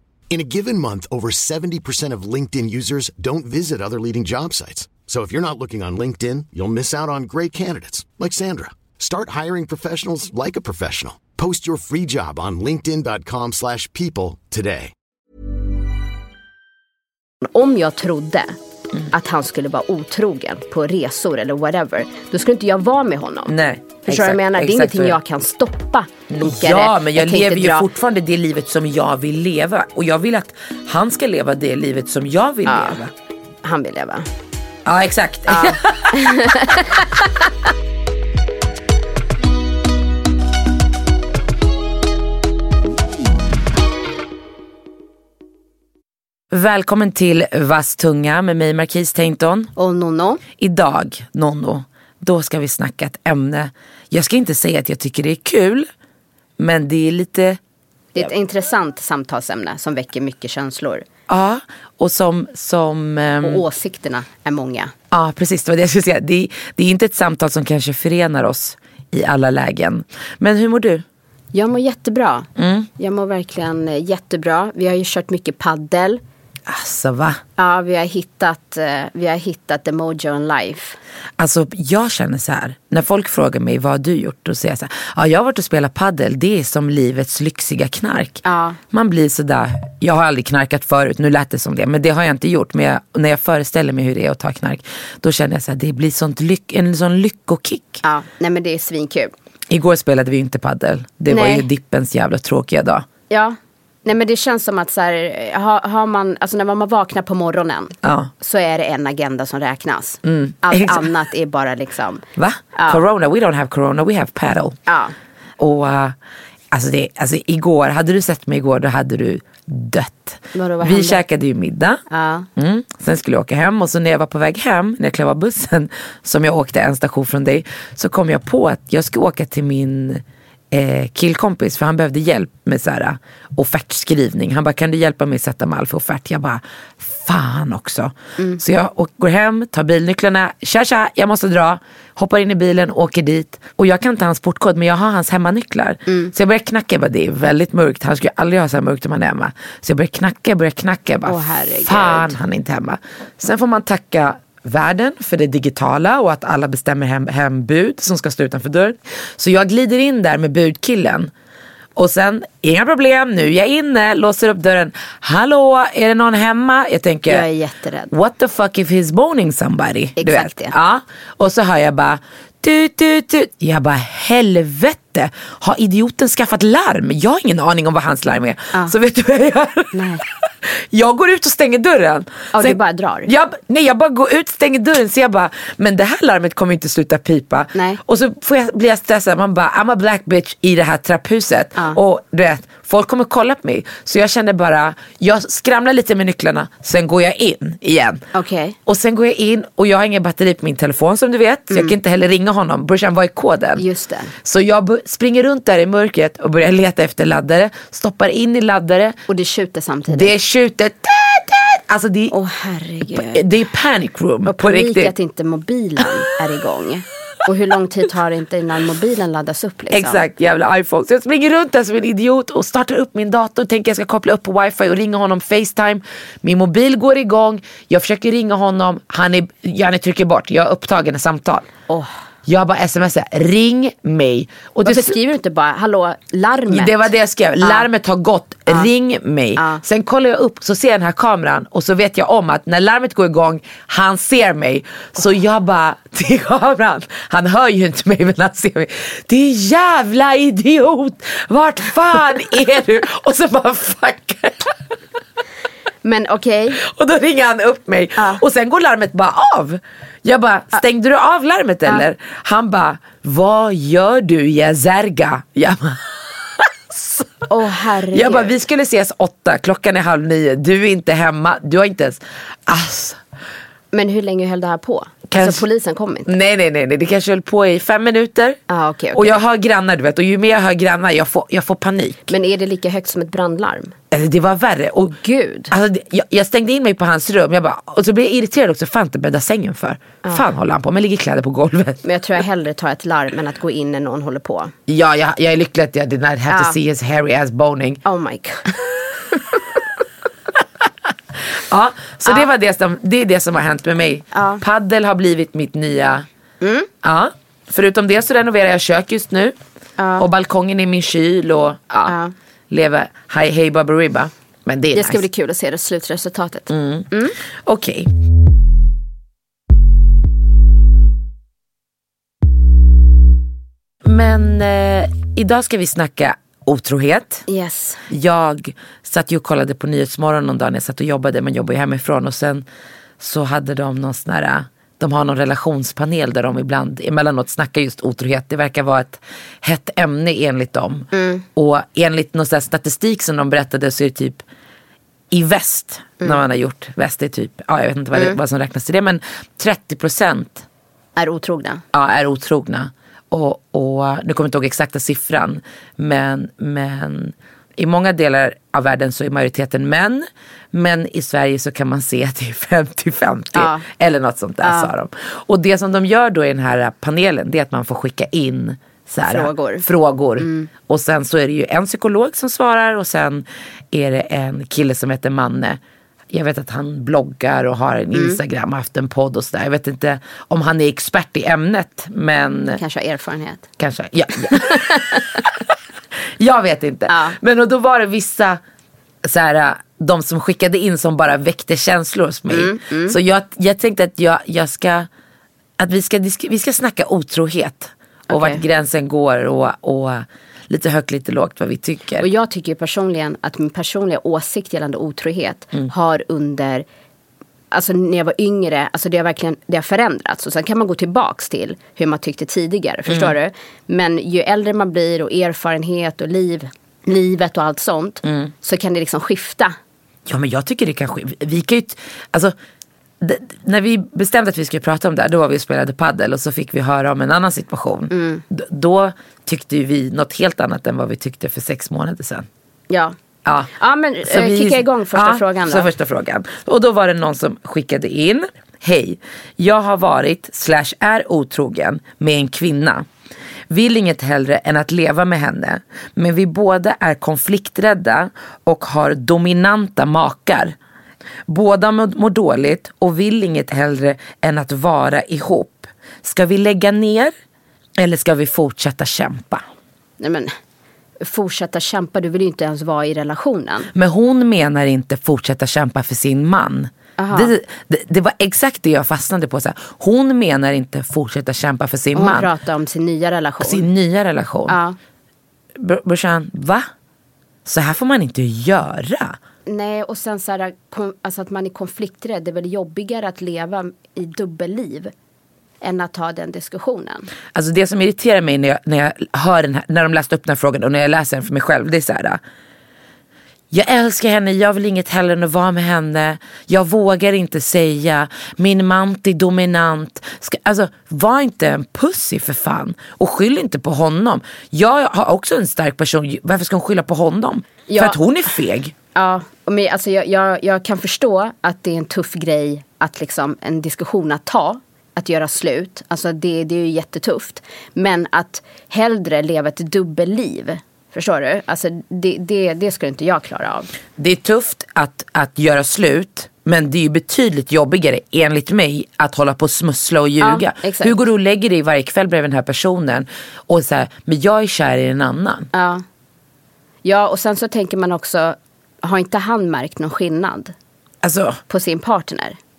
In a given month, over 70% of LinkedIn users don't visit other leading job sites. So if you're not looking on LinkedIn, you'll miss out on great candidates like Sandra. Start hiring professionals like a professional. Post your free job on linkedin.com/people slash Om jag trodde att han skulle vara otrogen på resor eller whatever, då skulle inte jag vara med honom. Nej. Förstår du vad jag menar? Det är exakt ingenting jag kan stoppa. Ankare. Ja men jag, inte lever ju dra- fortfarande det livet som jag vill leva. Och jag vill att han ska leva det livet som jag vill Ja. leva. Han vill leva. Ja exakt. Välkommen till Vass tunga med mig Marquis Tainton. Och Nonno, Idag, Nonno, då ska vi snacka ett ämne. Jag ska inte säga att jag tycker det är kul, men det är lite, det är ett intressant samtalsämne som väcker mycket känslor. ja, och som, som ehm, Och åsikterna är många. Ja precis, det var det jag skulle säga. Det, är- det är inte ett samtal som kanske förenar oss i alla lägen. Men hur mår du? Jag mår jättebra. Mm. Jag mår verkligen jättebra. Vi har ju kört mycket paddel. Alltså va? Ja, vi har hittat, eh, vi har hittat the mojo in life. Alltså jag känner så här, när folk frågar mig vad har du gjort? Då säger jag så här, ja jag har varit och spelat paddel, det är som livets lyxiga knark. Ja. Man blir sådär, jag har aldrig knarkat förut, nu lät det som det, men det har jag inte gjort. Men jag, när jag föreställer mig hur det är att ta knark, då känner jag så här, det blir sånt lyck, en sån lyckokick. Ja, nej men det är svinkul. Igår spelade vi inte paddel, det var Nej. ju dippens jävla tråkiga dag. Ja, nej men det känns som att så här, har, har man, alltså när man vaknar på morgonen Ja. så är det en agenda som räknas. Allt Mm. Exakt. annat är bara liksom, Va? Ja. Corona, we don't have corona, we have paddle. ja. Och uh, alltså, det, alltså igår, hade du sett mig igår då hade du dött. Vadå, vad Vi hände? käkade ju middag. Ja. Mm. Sen skulle jag åka hem och så när jag var på väg hem, när jag klev av bussen som jag åkte en station från dig, så kom jag på att jag ska åka till min eh, killkompis för han behövde hjälp med så här, eh, offertskrivning. Han bara, kan du hjälpa mig sätta mall för offert? Jag bara, fan också. Så jag går hem, tar bilnycklarna, tja tja, jag måste dra. Hoppar in i bilen, åker dit. Och jag kan inte hans portkod men jag har hans hemmanycklar. Så jag börjar knacka, jag bara, det är väldigt mörkt. Han skulle aldrig ha så här mörkt om han är hemma. Så jag börjar knacka, jag börjar knacka. Jag bara, herregud. fan han är inte hemma. Sen får man tacka världen för det digitala och att alla bestämmer hem, hem bud som ska stå utanför dörren. Så jag glider in där med budkillen. Och sen, inga problem, nu är jag inne, låser upp dörren. Hallå, är det någon hemma? Jag tänker, Jag är jätterädd. what the fuck if he's boning somebody? Du Exakt vet. det. Ja. Och så hör jag bara, tut, tut, tut. Jag bara, helvete, har idioten skaffat larm? Jag har ingen aning om vad hans larm är. Så vet du vad jag gör? Nej. Jag går ut och stänger dörren. Ja, du bara drar? Jag, nej jag bara går ut, stänger dörren så jag bara, men det här larmet kommer inte sluta pipa. Nej. Och så får jag, blir jag stressad, man bara, I'm a black bitch i det här trapphuset. Ja. Och du vet, folk kommer kolla på mig. Så jag kände bara, jag skramlar lite med nycklarna, sen går jag in igen. Okej. Och sen går jag in och jag har ingen batteri på min telefon som du vet. Så jag kan inte heller ringa honom. Brorsan, vad är koden? Mm. Just det. Så jag springer runt där i mörkret och börjar leta efter laddare. Stoppar in i laddare. Och det tjuter samtidigt. Det tjuter. Alltså det, Åh herregud. det är panic room Och på riktigt. att inte mobilen är igång. Och hur lång tid tar det inte innan mobilen laddas upp liksom? Exakt, jävla iPhone. Så jag springer runt där som en idiot och startar upp min dator. Tänker jag ska koppla upp på wifi och ringa honom Facetime. Min mobil går igång. Jag försöker ringa honom. Han är, han trycker bort. Jag är upptagen i samtal. Åh. Jag bara smsar, ring mig. Och Varför det- skriver du inte bara, hallå, larmet? Det var det jag skrev. Larmet har gått. Ring mig. Ja. Sen kollar jag upp så ser jag den här kameran och så vet jag om att när larmet går igång, han ser mig. Så jag bara till kameran, han hör ju inte mig men han ser mig. Det är jävla idiot! Vart fan är du? Och så bara fuck. Men okej, Och då ringer han upp mig Ja. och sen går larmet bara av. Jag bara, stängde du av larmet eller? Han bara, vad gör du Jazerga? Jag bara, åh herregud. Jag bara, vi skulle ses åtta, klockan är halv nio, du är inte hemma, du har inte ens, alltså. Men hur länge höll det här på? Kanske- Alltså polisen kom inte? Nej nej nej, nej. det kanske höll på i fem minuter. Ah, okej, Och okej. jag hör grannar du vet och ju mer jag hör grannar jag får, jag får panik. Men är det lika högt som ett brandlarm? Alltså, det var värre. Och, Gud. Alltså, jag, jag stängde in mig på hans rum jag bara, och så blev jag irriterad också. Fan inte bädda sängen för. Fan håller han på med? Ligger kläder på golvet. Men jag tror jag hellre tar ett larm än att gå in när någon håller på. Ja jag, jag är lycklig att jag did not have to Ja. see his hairy ass boning. Oh my god. Ja, så det var det som, det är det som har hänt med mig. Ja. Mm. Paddel har blivit mitt nya. Ja. Förutom det så renoverar jag kök just nu. Och balkongen är min kyl och ja, Ja. lever hej hej baberiba. Men det är Det ska nice. bli kul att se det slutresultatet. Okej. Men eh, idag ska vi snacka otrohet. Yes. Jag satt ju och kollade på Nyhetsmorgon någon dag när jag satt och jobbade. Man jobbar ju hemifrån och sen så hade de någon sån här de har någon relationspanel där de ibland emellanåt snackar just otrohet. Det verkar vara ett hett ämne enligt dem. Och enligt någon statistik som de berättade så är det typ i väst, när man har gjort, väst är typ, ja, jag vet inte vad, det, vad som räknas till det, men 30 procent Är otrogna. ja, är otrogna. Och, och nu kommer jag inte ihåg exakta siffran. Men, men i många delar av världen så är majoriteten män. Men i Sverige så kan man se att det är 50-50. Ja. Eller något sånt där sa de. Och det som de gör då i den här panelen det är att man får skicka in här, Frågor. frågor. Och sen så är det ju en psykolog som svarar och sen är det en kille som heter Manne. Jag vet att han bloggar och har en Instagram och haft en podd och sådär. Jag vet inte om han är expert i ämnet men Kanske har erfarenhet. kanske. Ja, ja. jag vet inte. Ja. Men och då var det vissa så här, de som skickade in som bara väckte känslor hos mig. Mm, Så jag, jag tänkte att jag, jag ska, att vi ska, vi ska snacka otrohet. Och Okej. vart gränsen går och, och lite högt lite lågt vad vi tycker. Och jag tycker personligen att min personliga åsikt gällande otrohet har under Alltså när jag var yngre, alltså det har verkligen det har förändrats. Och sen kan man gå tillbaks till hur man tyckte tidigare. Förstår du? Men ju äldre man blir och erfarenhet och liv, livet och allt sånt. Så kan det liksom skifta. Ja men jag tycker det kanske, vi kan ju, alltså d- när vi bestämde att vi skulle prata om det här, då var vi och spelade paddel och så fick vi höra om en annan situation. Mm. Då tyckte ju vi något helt annat än vad vi tyckte för sex månader sedan. Ja. Ja, Ja men Så eh, vi- kicka igång första ja, frågan Så då. första frågan. Och då var det någon som skickade in. Hej, jag har varit slash är otrogen med en kvinna. Vill inget hellre än att leva med henne. Men vi båda är konflikträdda och har dominanta makar. Båda mår dåligt och vill inget hellre än att vara ihop. Ska vi lägga ner eller ska vi fortsätta kämpa? Nej men fortsätta kämpa, du vill ju inte ens vara i relationen. Men hon menar inte fortsätta kämpa för sin man. Det, det, det var exakt det jag fastnade på. Så. Hon menar inte fortsätta kämpa för sin hon man. pratar om sin nya relation. Sin nya relation. Ja. Br- Brorsan, va? Så här får man inte göra. Nej, och sen så här, alltså att man är konflikträdd. Det är väl jobbigare att leva i dubbelliv än att ta den diskussionen. Alltså det som irriterar mig när jag, när jag hör den här, när de läste upp den här frågan och när jag läser den för mig själv. Det är så här. Jag älskar henne, jag vill inget hellre än att vara med henne. Jag vågar inte säga. Min man är dominant. Ska, alltså, var inte en pussy för fan. Och skyll inte på honom. Jag har också en stark person. Varför ska hon skylla på honom? Ja. För att hon är feg. Ja, men, alltså, jag, jag, jag kan förstå att det är en tuff grej att liksom en diskussion att ta. Att göra slut. Alltså det, det är ju jättetufft. Men att hellre leva ett dubbelliv. Förstår du? Alltså det, det, det skulle inte jag klara av. Det är tufft att, att göra slut. Men det är ju betydligt jobbigare enligt mig att hålla på och smussla och ljuga. Ja. Hur går du och lägger dig varje kväll bredvid den här personen och så här, men jag är kär i en annan. Ja. Ja, och sen så tänker man också, har inte han märkt någon skillnad Alltså på sin partner?